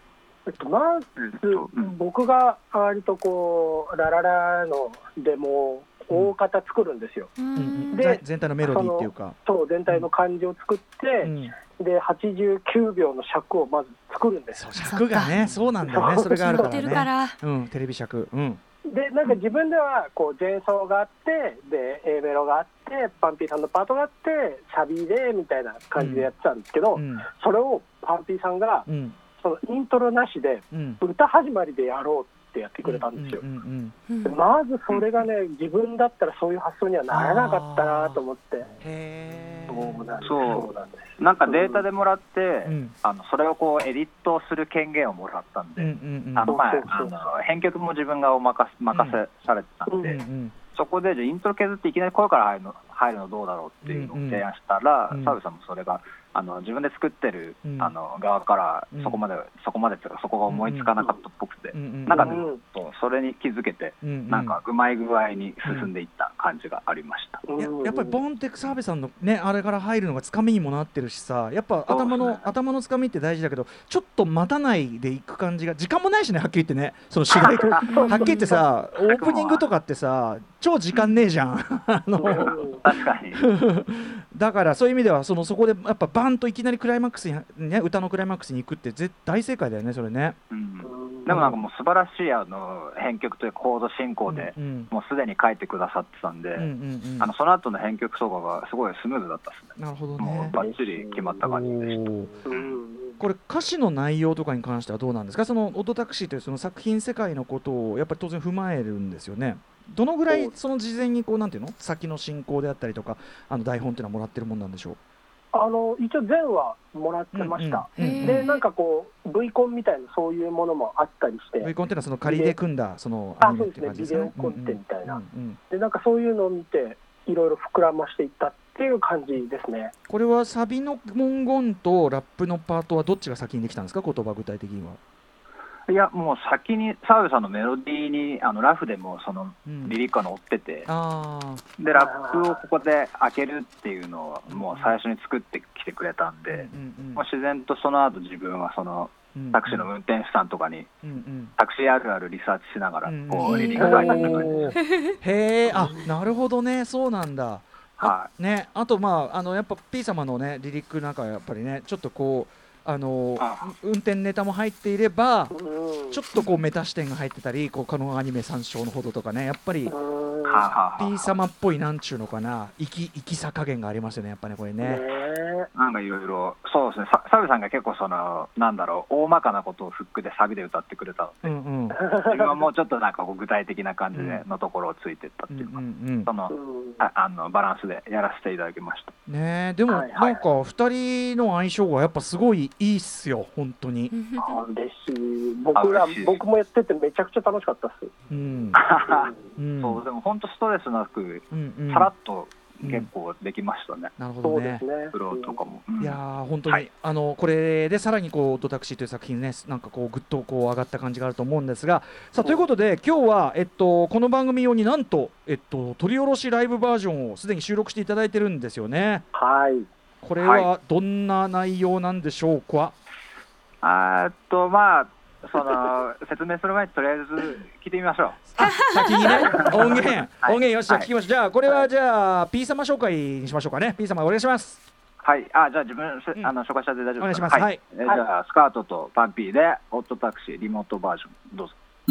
えっと、まずえっとうん僕が割とこうラララのデモを大方作るんですよ、うんうんで全体のメロディーっていうかそう全体の感じを作って、うんで89秒の尺をまず作るんですそよう尺がねそうなんだよねそれがある撮かってらるねから。うんテレビ尺うんでなんか自分ではこう前奏があってで A メロがあってパンピーさんのパートがあってサビでみたいな感じでやってたんですけど、うんそれをパンピーさんがうんそのイントロなしでうん歌始まりでやろうってやってくれたんですよう。んうんうんでまずそれがね、自分だったらそういう発想にはならなかったなと思って。へそうなんですそうそうなんです。なんかデータでもらって、うんあのそれをこうエディットする権限をもらったんうで、んうんあのまあそうそうあそうの編曲も自分がお任せ任せされてたんうで、んうんそこでじゃあイントロ削っていきなり声から入るの入るのどうだろうっていうのを提案したら、うんうん澤部さんもそれがあの自分で作ってる、うんあの側からうんそこまで、そこまでっていうかそこが思いつかなかったっぽくて、うんうんなんかねう、んそうそれに気づけて、うんうんなんかうまい具合に進んでいった感じがありま した。いややっぱりンボンテ澤部さんのねあれから入るのがつかみにもなってるしさやっぱ頭そうのですね頭のつかみって大事だけどちょっと待たないでいく感じが時間もないしねはっきり言ってねその主題歌 はっきり言ってさオープニングとかってさ超時間ねえじゃんあの確かに、だからそういう意味ではそのそこでやっぱバンといきなりクライマックスに、ね、歌のクライマックスに行くって絶大正解だよねそれね。うん、でもなんかもう素晴らしいあの編曲というコード進行で、うんもうすでに書いてくださってたんで、うんうんうんあのその後の編曲とかがすごいスムーズだったですね。なるほどもねう。バッチリ決まった感じでした。おーうんこれ歌詞の内容とかに関してはどうなんですかその「オトタクシー」というその作品世界のことをやっぱり当然踏まえるんですよねどのぐらいその事前にこうなんていうの先の進行であったりとかあの台本っていうのはもらってるもんなんでしょあの一応前はもらっうてました。うんうんへーうんでなんかこう V コンみたいなそういうものもあったりして、 V コンっていうのはその仮で組んだそのあアニメっていう感じですかねそうですねビデオコンテみたいなうんうんうんうんでなんかそういうのを見ていろいろ膨らましていったっていう感じですね。これはサビの文言とラップのパートはどっちが先にできたんですか言葉具体的には、いや、もう先に澤部さんのメロディーにあのラフでもそのうんリリックが乗ってて、ああでラップをここで開けるっていうのをもう最初に作ってきてくれたんで、もう自然とその後自分はそのタクシーの運転手さんとかにうんうんタクシーあるあるリサーチしながらうんこうリリック書いてくおれて、ーへえあなるほどねそうなんだはねあとまああのやっぱ P 様のねリリックなんかやっぱりねちょっとこうあのあ運転ネタも入っていればうんちょっとこうメタ視点が入ってたりこうこのアニメ参照のほどとかねやっぱりうんい、はあはあはあ P 様っぽいなんちゅうのかな生き生きさ加減がありますよねやっぱねこれねね。えなんかいろいろ、そうですね、さサビさんが結構その、なんだろう、大まかなことをフックでサビで歌ってくれたのうで、んうん自分はもうちょっとなんかこう具体的な感じでのところをついてったってういんうか、うんそのうんああのバランスでやらせていただきました。うん、ねえでもはいなはいんか二人の相性がやっぱすごいいいっすよ本当に、あ嬉しい僕らあ嬉しい僕もやっててめちゃくちゃ楽しかったっ す、うんうん、そうでも本当ストレスなく、うんうんさらっと結構できましたね、なるほそどうでねす。ねプロとかも。うんいやー本当に、はいあのこれでさらにこうドタクシーという作品ねなんかこうぐっとこう上がった感じがあると思うんですがさあということで今日はえっとこの番組用になんとえっと取り下ろしライブバージョンをすでに収録していただいてるんですよねはいこれはどんな内容なんでしょうか、あーっとまあその 説明する前にとりあえず聞いてみましょう。あ先にね音源、はい音源よしじゃあは聞いきましょう、じゃあこれはじゃあ P 様紹介にしましょうかね P 様お願いしますはい、あじゃあ自分、せうんあの紹介しちゃって大丈夫ですかお願いしますははいいえーじゃあスカートとパンピーでオットタクシーリモートバージョンどうぞ。